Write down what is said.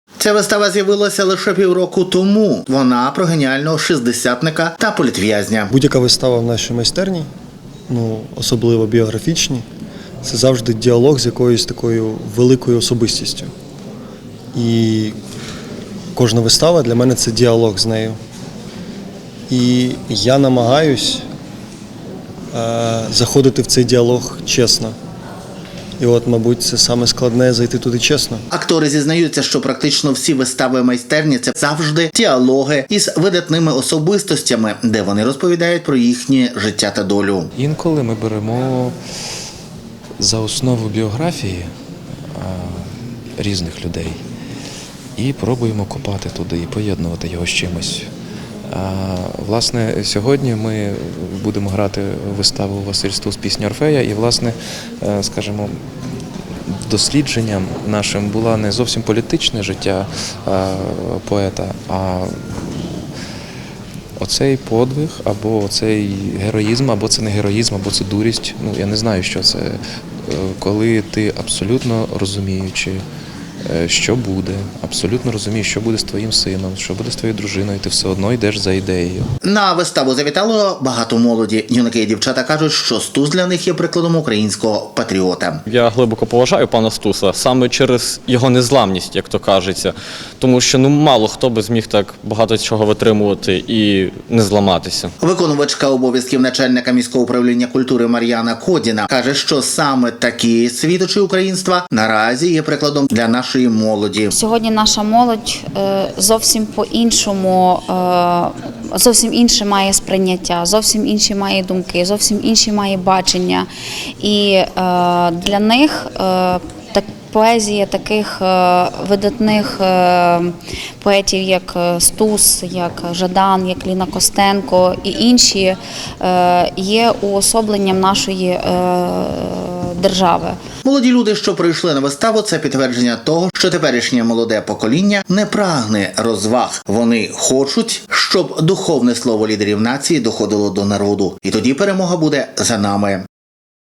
Ця вистава з'явилася лише півроку тому. Вона про геніального шістдесятника та політв'язня. Будь-яка вистава в нашій майстерні, ну особливо біографічні, це завжди діалог з якоюсь такою великою особистістю. І кожна вистава для мене це діалог з нею. І я намагаюсь е, заходити в цей діалог чесно. І от, мабуть, це саме складне зайти туди чесно. Актори зізнаються, що практично всі вистави майстерні це завжди діалоги із видатними особистостями, де вони розповідають про їхнє життя та долю. Інколи ми беремо за основу біографії а, різних людей і пробуємо копати туди і поєднувати його з чимось. Власне, сьогодні ми будемо грати виставу Василь Стус пісня Орфея, і, власне, е, скажімо, дослідженням нашим була не зовсім політичне життя поета, а Оцей подвиг, або оцей героїзм, або це не героїзм, або це дурість. Ну я не знаю, що це. Е, Коли ти абсолютно розуміючи, е, що буде, абсолютно розумієш, що буде з твоїм сином, що буде з твоєю дружиною, ти все одно йдеш за ідеєю. На виставу завітало багато молоді. Юнаки і дівчата кажуть, що Стус для них є прикладом українського патріота. Я глибоко поважаю пана Стуса саме через його незламність, як то кажеться. Тому що ну мало хто би зміг так багато чого витримувати і не зламатися. Виконувачка обов'язків начальника міського управління культури Мар'яна Кодіна каже, що саме такі світочі українства наразі є прикладом для нашої молоді. Сьогодні наша молодь е, зовсім по-іншому, е, зовсім інше має сприйняття, зовсім інші має думки, зовсім інші має бачення. І е, для них так. Поезія таких е, видатних е, поетів, як е, Стус, як Жадан, як Ліна Костенко і інші є уособленням нашої держави. Молоді люди, що прийшли на виставу, це підтвердження того, що теперішнє молоде покоління не прагне розваг. Вони хочуть, щоб духовне слово лідерів нації доходило до народу, і тоді перемога буде за нами.